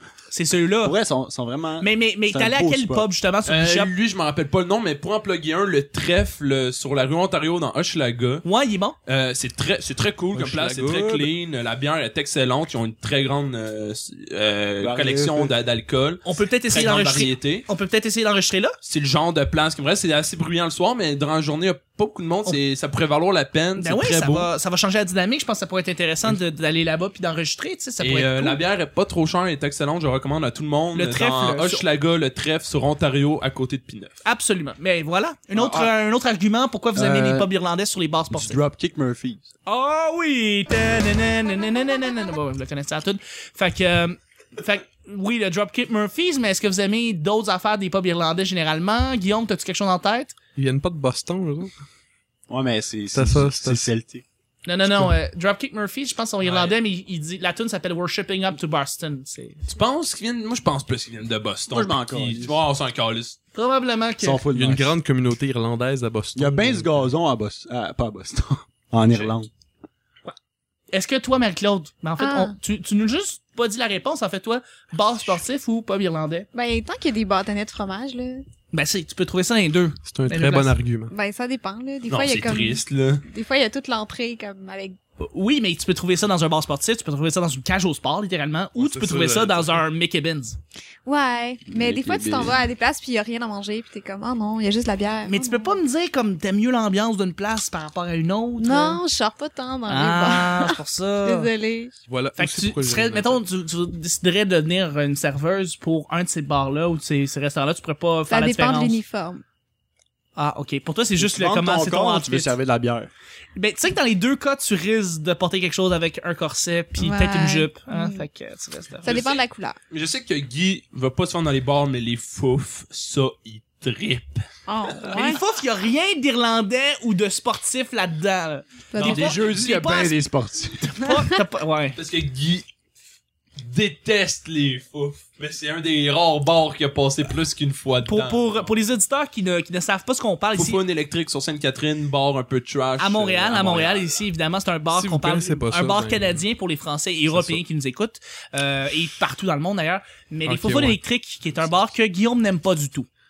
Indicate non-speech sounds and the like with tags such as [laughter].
C'est celui-là. Pour vrai, ils sont, sont vraiment. Mais, mais, mais C'est un t'es allé à beau quel spot. pub, justement, sur Euh, Bishop? lui, je m'en rappelle pas le nom, mais pour en plugger un, le trèfle euh, sur la rue Ontario dans Hochelaga, Ouais, il est bon. euh, c'est très, c'est très cool comme place, c'est très Hochelaga. clean, la bière est excellente, ils ont une très grande euh, s- euh, Variété. collection d'a- d'alcool, On peut peut-être très essayer grande d'enregistrer. variété. On peut peut-être essayer d'enregistrer là. C'est le genre de place qui me reste, c'est assez bruyant le soir, mais durant la journée, il y a pas beaucoup de monde, On- c'est, ça pourrait valoir la peine, Ben c'est oui, très ça beau. va, ça va changer la dynamique. Je pense que ça pourrait être intéressant de- d'aller là-bas puis d'enregistrer, tu sais, ça pourrait Et être euh, cool. la bière est pas trop chère, elle est excellente, je recommande à tout le monde. Le trèfle, Dans sur- Hochelaga, le trèfle sur Ontario, à côté de Pineuf. Absolument. Mais voilà, un autre, un autre argument pourquoi vous aimez Ah, Euh, les pubs irlandais sur les bars Du sportifs. Dropkick Murphys. Ah oui! Ta-na-na-na-na-na-na-na. Bon, vous le connaissez à tout. Fait que, euh, fait que, oui, le Dropkick Murphys, mais est-ce que vous aimez d'autres affaires des pubs irlandais généralement? Guillaume, t'as-tu quelque chose en tête? Ils viennent pas de Boston, eux autres? Ouais, mais c'est. C'est ça, c'est C'est ça. Celtic. Non, non, non. euh, Dropkick Murphys, je pense, sont irlandais, mais il, il dit, la tune s'appelle Worshipping Up to Boston. C'est Tu penses qu'ils viennent, moi je pense plus qu'ils viennent de Boston. Moi, je m'en Puis, calisse. Tu vois, on s'en calisse. probablement Ils que. sont full Il y a une nice. grande communauté irlandaise à Il Boston. y a bien du gazon à Boston. Ah, pas à Boston. [laughs] en Irlande. Est-ce que toi, Marie-Claude, mais en fait, Ah. on- tu, tu nous as juste pas dit la réponse, en fait, toi, bar sportif ou pub irlandais? Ben, tant qu'il y a des bâtonnets de fromage, là, Ben, c'est, tu peux trouver ça dans les deux. C'est un Ben, très le bon place- argument. ben, ça dépend, là. Des Non, fois, il y c'est a comme. triste, là. Des fois, il y a toute l'entrée, comme, avec. Oui, mais tu peux trouver ça dans un bar sportif, tu peux trouver ça dans une cage au sport, littéralement, ou Ouais, tu c'est peux ça, trouver la- ça dans un Mickey Benz. Ouais. Mais Mais des fois, les tu t'en bébés. vas à des places, puis il y a rien à manger, puis t'es comme, oh non, il y a juste la bière. Mais Oh tu peux non. pas me dire comme t'aimes mieux l'ambiance d'une place par rapport à une autre. là. Non, je sors pas tant dans Ah, c'est pour ça. les bars. [laughs] Désolée. Voilà. Fait aussi que tu, pourquoi tu je serais, viens de mettons, tu, tu déciderais de devenir une serveuse pour un de ces bars-là ou de ces, ces restaurants-là, tu pourrais pas faire Ça la dépend différence. de l'uniforme. ah, ok. Pour toi, c'est juste Tu le vends comment ton c'est ton corps ou Tu veux outfit. servir de la bière. Ben, tu sais que dans les deux cas, tu risques de porter quelque chose avec un corset puis Ouais. peut-être une jupe. Hein? Mm. Fait que euh, tu restes là. Ça Je dépend sais. de la couleur. Mais je sais que Guy va pas se faire dans les bars, mais les fouf, ça, il trippe. Oh, Mais il faut qu'il y a rien d'irlandais ou de sportif là-dedans. là. Ça Non, dépend- Des pas- jeudis, il y des a pas- bien des sportifs. [laughs] Pas- t'as pas- ouais. Parce que Guy déteste les fouf. Mais c'est un des rares bars qui a passé plus qu'une fois dedans. Pour, pour, pour les auditeurs qui ne, qui ne savent pas ce qu'on parle ici, Foufoune électrique sur Sainte-Catherine, bar un peu trash. Ah, à Montréal, euh, à Montréal, ici, évidemment, c'est un bar Si qu'on vous parle, connaissez pas un ça, bar ben, canadien pour les Français et Européens qui nous écoutent, euh, et partout dans le monde d'ailleurs. Mais les Ok, Fofounes ouais. électriques, qui est un bar que Guillaume n'aime pas du tout.